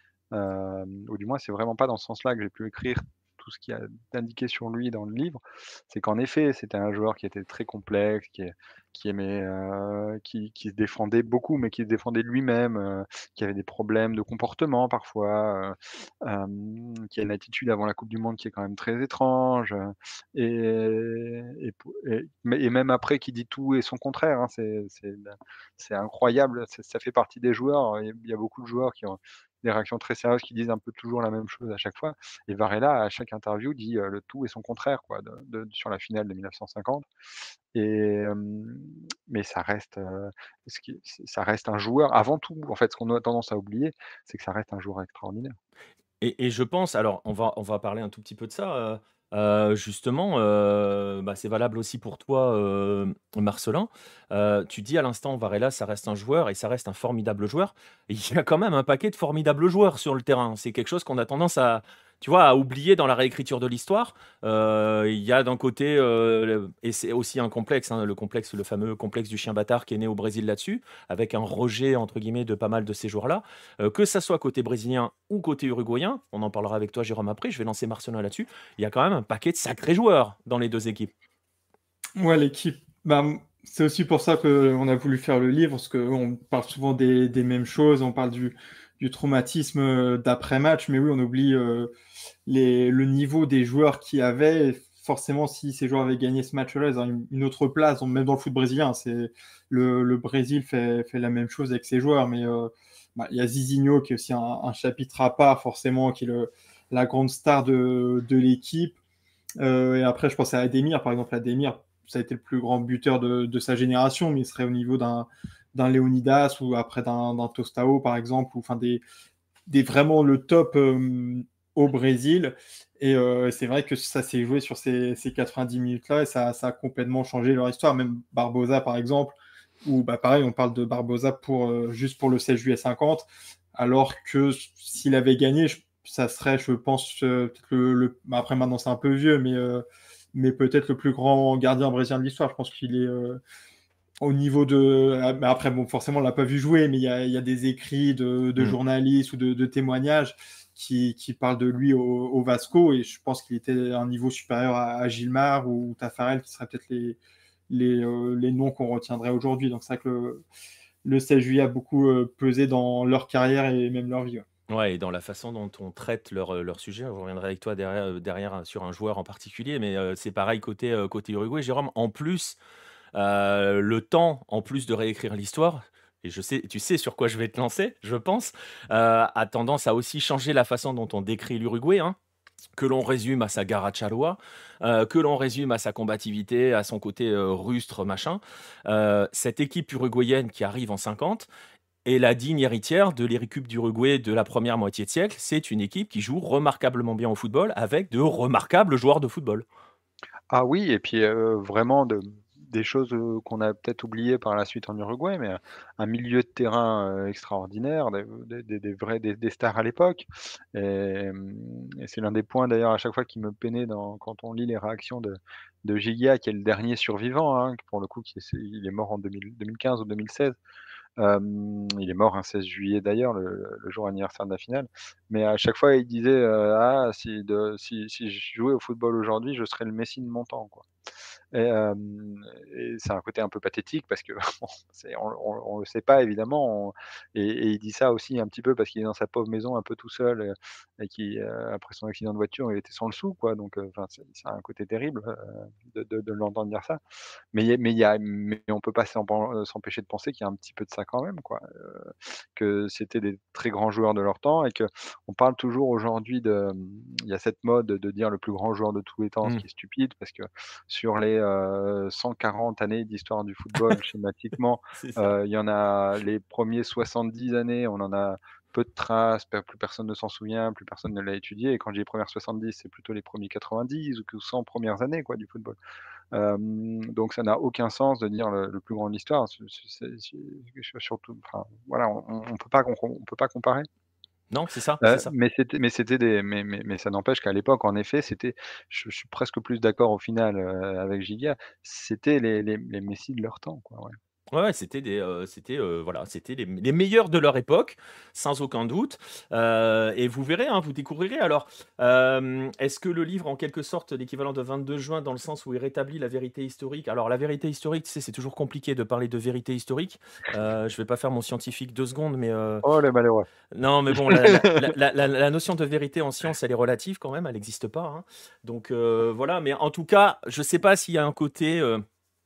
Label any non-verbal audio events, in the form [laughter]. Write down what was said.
ou du moins, c'est vraiment pas dans ce sens-là que j'ai pu écrire ce qui a indiqué sur lui dans le livre, c'est qu'en effet, c'était un joueur qui était très complexe, qui, aimait, euh, qui, se défendait beaucoup, mais qui se défendait lui-même, euh, qui avait des problèmes de comportement parfois, euh, qui a une attitude avant la Coupe du Monde qui est quand même très étrange, et, même après qui dit tout et son contraire. Hein, c'est incroyable, ça fait partie des joueurs. Il y a beaucoup de joueurs qui ont des réactions très sérieuses qui disent un peu toujours la même chose à chaque fois. Et Varela, à chaque interview, dit le tout et son contraire quoi, sur la finale de 1950. Et, mais ça reste, ça reste un joueur, avant tout, en fait, ce qu'on a tendance à oublier, c'est que ça reste un joueur extraordinaire. Et, et, je pense, alors on va, on va parler un tout petit peu de ça. Justement, bah, c'est valable aussi pour toi, Marcelin. tu dis à l'instant, Varela, ça reste un joueur et ça reste un formidable joueur. il y a quand même un paquet de formidables joueurs sur le terrain. C'est quelque chose qu'on a tendance à, tu vois, à oublier dans la réécriture de l'histoire. Euh, il y a d'un côté, euh, et c'est aussi un complexe, hein, le complexe, le fameux complexe du chien bâtard qui est né au Brésil là-dessus, avec un rejet entre guillemets de pas mal de ces joueurs-là. Euh, que ça soit côté brésilien ou côté uruguayen, on en parlera avec toi, Jérôme, après. Je vais lancer Marcelin là-dessus. Il y a quand même un paquet de sacrés joueurs dans les deux équipes. Ouais, l'équipe. Bah, c'est aussi pour ça qu'on a voulu faire le livre, parce qu'on parle souvent des, des, mêmes choses. On parle du, du traumatisme d'après-match, mais oui, on oublie le niveau des joueurs qui avaient. Forcément, si ces joueurs avaient gagné ce match-là, ils ont une, autre place, même dans le foot brésilien. C'est le, Brésil fait, fait, la même chose avec ses joueurs, mais euh, bah, il y a Zizinho qui est aussi un, chapitre à part, forcément, qui est le, la grande star de, de l'équipe. et après, je pensais à Ademir, par exemple. Ademir, ça a été le plus grand buteur de, sa génération, mais il serait au niveau d'un d'un Leonidas ou après d'un Tostao, par exemple, ou enfin des, des vraiment le top au Brésil. Et c'est vrai que ça s'est joué sur ces, ces 90 minutes-là et ça, ça, a complètement changé leur histoire. Même Barbosa, par exemple, où bah, pareil, on parle de Barbosa pour, juste pour le 16 juillet 50, alors que s'il avait gagné, ça serait, je pense, le, après maintenant c'est un peu vieux, mais, mais peut-être le plus grand gardien brésilien de l'histoire. Je pense qu'il est au niveau de. Ah, après, bon, forcément, on l'a pas vu jouer, mais il y a, y a, des écrits de, de mm. journalistes ou de, de témoignages qui, qui, parlent de lui au, au Vasco, et je pense qu'il était à un niveau supérieur à, à Gilmar ou Tafarel, qui seraient peut-être les, les, euh, les, noms qu'on retiendrait aujourd'hui. Donc, c'est vrai que le, le 16 juillet a beaucoup euh, pesé dans leur carrière et même leur vie. Ouais. et dans la façon dont on traite leur, euh, leur sujet, je reviendrai avec toi derrière, derrière sur un joueur en particulier, mais c'est pareil côté, côté Uruguay. Jérôme, en plus, le temps, en plus de réécrire l'histoire, et je sais, tu sais sur quoi je vais te lancer, je pense, a tendance à aussi changer la façon dont on décrit l'Uruguay. Hein, que l'on résume à sa garacharoua, euh, que l'on résume à sa combativité, à son côté rustre, machin. cette équipe uruguayenne qui arrive en 50 est la digne héritière de l'Héricube d'Uruguay de la première moitié de siècle. C'est une équipe qui joue remarquablement bien au football avec de remarquables joueurs de football. Ah oui, et puis vraiment de, des choses qu'on a peut-être oubliées par la suite en Uruguay, mais un milieu de terrain extraordinaire, des, vrais des, stars à l'époque. Et, c'est l'un des points d'ailleurs à chaque fois qui me peinait dans, quand on lit les réactions de, de qui est le dernier survivant, hein, pour le coup, qui il est mort en 2015 ou 2016. il est mort un 16 juillet d'ailleurs, le, jour anniversaire de la finale. Mais à chaque fois, il disait Ah, si, si, je jouais au football aujourd'hui, je serais le Messi de mon temps. Quoi. Et, c'est un côté un peu pathétique parce que [laughs] on, ne le sait pas évidemment. et, il dit ça aussi un petit peu parce qu'il est dans sa pauvre maison un peu tout seul et, qui après son accident de voiture il était sans le sou quoi. Donc enfin c'est un côté terrible de, de, l'entendre dire ça. Mais mais il y a mais on peut pas s'empêcher de penser qu'il y a un petit peu de ça quand même quoi. que c'était des très grands joueurs de leur temps et que on parle toujours aujourd'hui de il y a cette mode de dire le plus grand joueur de tous les temps, ce mmh. qui est stupide parce que sur les 140 années d'histoire du football [laughs] schématiquement. il y en a les premiers 70 années, on en a peu de traces, plus personne ne s'en souvient, plus personne ne l'a étudié. Et quand j'ai les premières 70, c'est plutôt les premiers 90 ou 100 premières années quoi, du football. donc ça n'a aucun sens de dire le, plus grand de l'histoire. Surtout, voilà, on, ne on peut pas comparer. Non, c'est ça, mais c'était mais c'était des mais mais mais ça n'empêche qu'à l'époque, en effet, c'était je suis presque plus d'accord au final, avec Giga, c'était les les les Messi de leur temps, quoi, ouais. Ouais, c'était des, c'était, voilà, c'était les meilleurs de leur époque, sans aucun doute, et vous verrez, hein, vous découvrirez. Alors, est-ce que le livre, en quelque sorte, l'équivalent de 22 juin, dans le sens où il rétablit la vérité historique alors la vérité historique, tu sais, c'est toujours compliqué de parler de vérité historique. je vais pas faire mon scientifique deux secondes, mais, Oh les malheureux! non, mais bon, [laughs] la notion de vérité en science, elle est relative quand même, elle n'existe pas, hein. Donc, voilà, mais en tout cas, je sais pas s'il y a un côté,